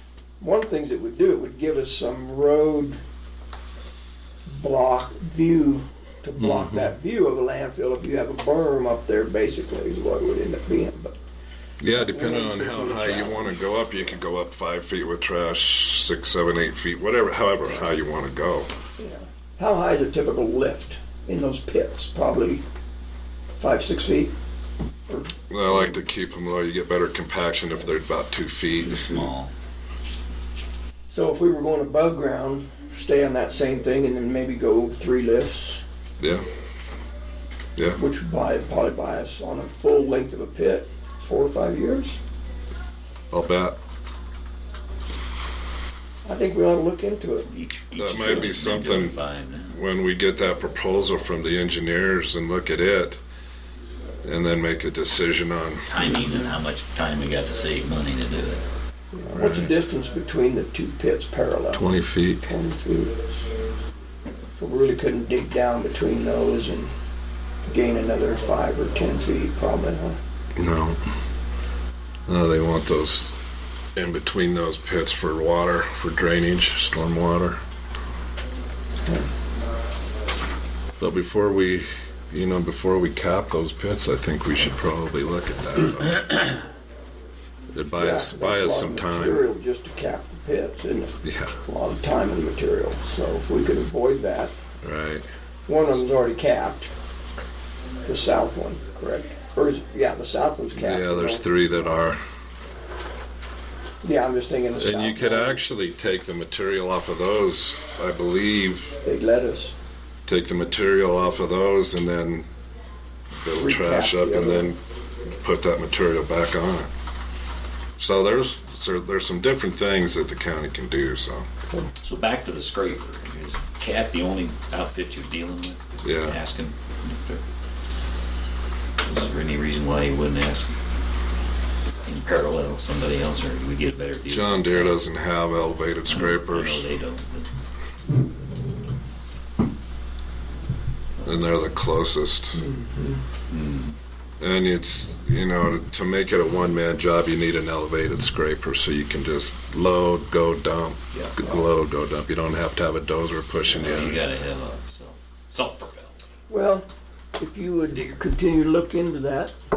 One of the things it would do, it would give us some road block view to block Mm-hmm. that view of a landfill if you have a berm up there basically is what it would end up being, but Yeah, depending on how high you want to go up, you can go up five feet with trash, six, seven, eight feet, whatever, however high you want to go. how high is a typical lift in those pits? Probably five, six feet? And I like to keep them low. You get better compaction if they're about two feet. small. So if we were going above ground, stay on that same thing and then maybe go three lifts, Yeah. Yeah. which would buy, probably buy us on a full length of a pit, four or five years. I'll bet. I think we ought to look into it. Each, each That might be trail's been something- doing Fine. When we get that proposal from the engineers and look at it, and then make a decision on Timing and how much time we got to save money to do it. What's the distance between the two pits parallel? 20 feet. Twenty feet. So we really couldn't dig down between those and gain another five or ten feet probably, huh? No. No, they want those in between those pits for water, for drainage, storm water. But before we, you know, before we cap those pits, I think we should probably look at that. It'd buy us, Yeah, buy that's a lot us some of time. Material just to cap the pits, isn't it? Yeah, A lot of time and material, so if we could avoid that. right. One of them's already capped, the south one, correct? Or is, yeah, the south one's capped. Yeah, there's right? three that are. Yeah, I'm just thinking the south. And you could one, actually take the material off of those, I believe, They'd let us, take the material off of those and then build Recap trash up the and other. then put that material back on it. So there's so there's some different things that the county can do. So So back to the scraper. Is Cat the only outfit you're dealing with? Yeah. Ask him. if there- Is there any reason why you wouldn't ask in parallel somebody else, or we get a better deal? John Deere doesn't have elevated I know scrapers, Mm-hmm. they don't. But and they're the closest. Mm-hmm. And it's you know to, to make it a one man job, you need an elevated scraper so you can just load, go dump, Yeah. load, go dump. You don't have to have a dozer pushing you you. gotta have a self self propel. well, if you would continue to look into that.